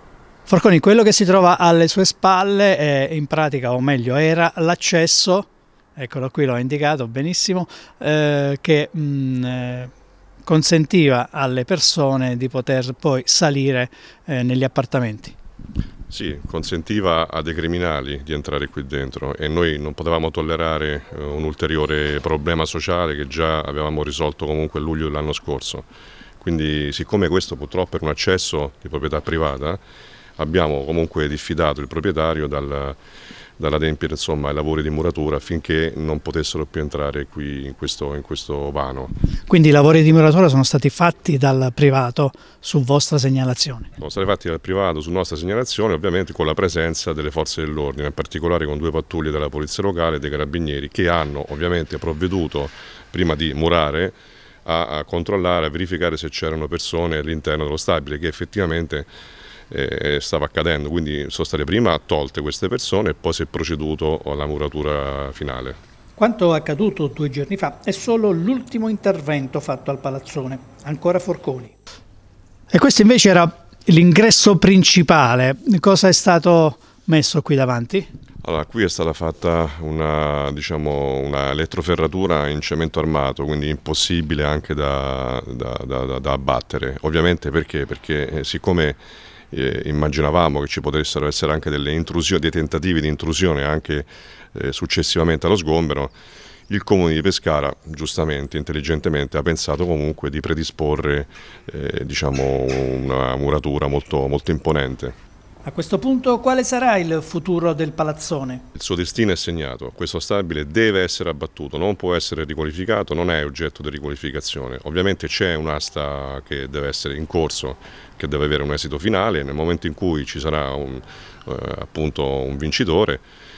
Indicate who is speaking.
Speaker 1: Forconi, quello che si trova alle sue spalle è in pratica, o meglio, era l'accesso, eccolo qui l'ho indicato benissimo, eh, che mh, mm, eh, consentiva alle persone di poter poi salire eh, negli appartamenti.
Speaker 2: Sì, consentiva a dei criminali di entrare qui dentro e noi non potevamo tollerare eh, un ulteriore problema sociale che già avevamo risolto comunque a luglio dell'anno scorso. Quindi siccome questo purtroppo è un accesso di proprietà privata, abbiamo comunque diffidato il proprietario dal, dall'adempiere insomma, ai lavori di muratura affinché non potessero più entrare qui in questo, in questo vano.
Speaker 1: Quindi i lavori di muratura sono stati fatti dal privato su vostra segnalazione?
Speaker 2: Sono stati fatti dal privato su nostra segnalazione ovviamente con la presenza delle forze dell'ordine, in particolare con due pattuglie della polizia locale e dei carabinieri che hanno ovviamente provveduto prima di murare a, a controllare, a verificare se c'erano persone all'interno dello stabile che effettivamente eh, stava accadendo, quindi sono state prima tolte queste persone e poi si è proceduto alla muratura finale.
Speaker 1: Quanto accaduto due giorni fa è solo l'ultimo intervento fatto al palazzone, ancora Forconi. E questo invece era l'ingresso principale, cosa è stato messo qui davanti?
Speaker 2: Allora, qui è stata fatta una, diciamo, una, elettroferratura in cemento armato, quindi impossibile anche da, da, da, da abbattere. Ovviamente perché? Perché eh, siccome eh, immaginavamo che ci potessero essere anche dei tentativi di intrusione anche eh, successivamente allo sgombero, il comune di Pescara, giustamente, intelligentemente, ha pensato comunque di predisporre eh, diciamo, una muratura molto, molto imponente.
Speaker 1: A questo punto quale sarà il futuro del palazzone?
Speaker 2: Il suo destino è segnato, questo stabile deve essere abbattuto, non può essere riqualificato, non è oggetto di riqualificazione. Ovviamente c'è un'asta che deve essere in corso, che deve avere un esito finale, nel momento in cui ci sarà un, eh, un vincitore,